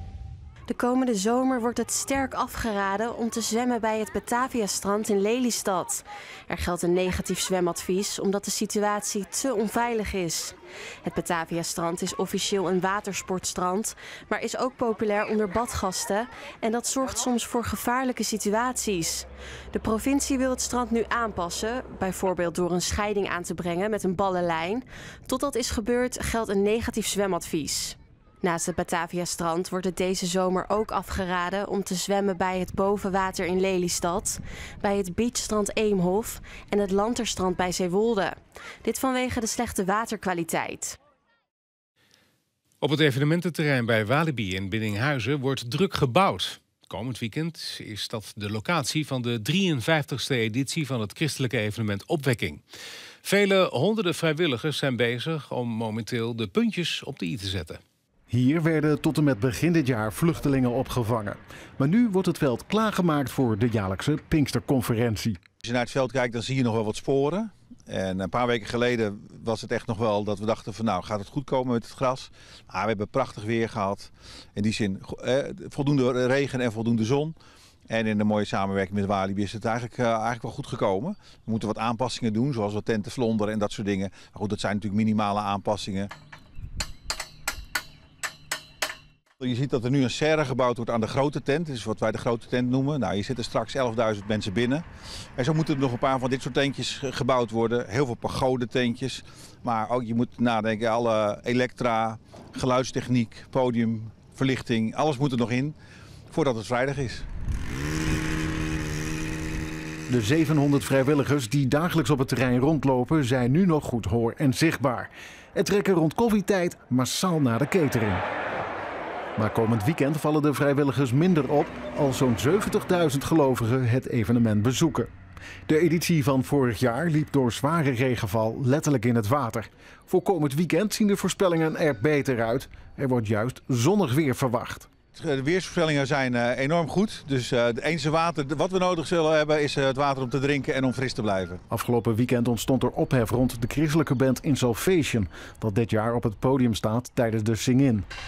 De komende zomer wordt het sterk afgeraden om te zwemmen bij het Batavia-strand in Lelystad. Er geldt een negatief zwemadvies omdat de situatie te onveilig is. Het Batavia-strand is officieel een watersportstrand, maar is ook populair onder badgasten en dat zorgt soms voor gevaarlijke situaties. De provincie wil het strand nu aanpassen, bijvoorbeeld door een scheiding aan te brengen met een ballenlijn. Tot dat is gebeurd geldt een negatief zwemadvies. Naast het Batavia-strand wordt het deze zomer ook afgeraden om te zwemmen bij het bovenwater in Lelystad, bij het beachstrand Eemhof en het Lanterstrand bij Zeewolde. Dit vanwege de slechte waterkwaliteit. Op het evenemententerrein bij Walibi in Biddinghuizen wordt druk gebouwd. Komend weekend is dat de locatie van de 53ste editie van het christelijke evenement Opwekking. Vele honderden vrijwilligers zijn bezig om momenteel de puntjes op de i te zetten. Hier werden tot en met begin dit jaar vluchtelingen opgevangen. Maar nu wordt het veld klaargemaakt voor de jaarlijkse Pinksterconferentie. Als je naar het veld kijkt, dan zie je nog wel wat sporen. En een paar weken geleden was het echt nog wel dat we dachten van nou gaat het goed komen met het gras. Maar we hebben prachtig weer gehad. In die zin eh, voldoende regen en voldoende zon. En in de mooie samenwerking met Walibi is het eigenlijk, uh, eigenlijk wel goed gekomen. We moeten wat aanpassingen doen, zoals wat tenten vlonderen en dat soort dingen. Maar goed, dat zijn natuurlijk minimale aanpassingen. Je ziet dat er nu een serre gebouwd wordt aan de grote tent. Dat is wat wij de grote tent noemen. Nou, hier zitten straks 11.000 mensen binnen. En zo moeten er nog een paar van dit soort tentjes gebouwd worden. Heel veel pagode tentjes. Maar ook je moet nadenken, alle elektra, geluidstechniek, podium, verlichting. Alles moet er nog in voordat het vrijdag is. De 700 vrijwilligers die dagelijks op het terrein rondlopen zijn nu nog goed hoor en zichtbaar. Het trekken rond koffietijd massaal naar de catering. Maar komend weekend vallen de vrijwilligers minder op als zo'n 70.000 gelovigen het evenement bezoeken. De editie van vorig jaar liep door zware regenval letterlijk in het water. Voor komend weekend zien de voorspellingen er beter uit. Er wordt juist zonnig weer verwacht. De weersvoorspellingen zijn uh, enorm goed. Dus uh, het enige water wat we nodig zullen hebben is uh, het water om te drinken en om fris te blijven. Afgelopen weekend ontstond er ophef rond de christelijke band In Salvation, dat dit jaar op het podium staat tijdens de Sing-In.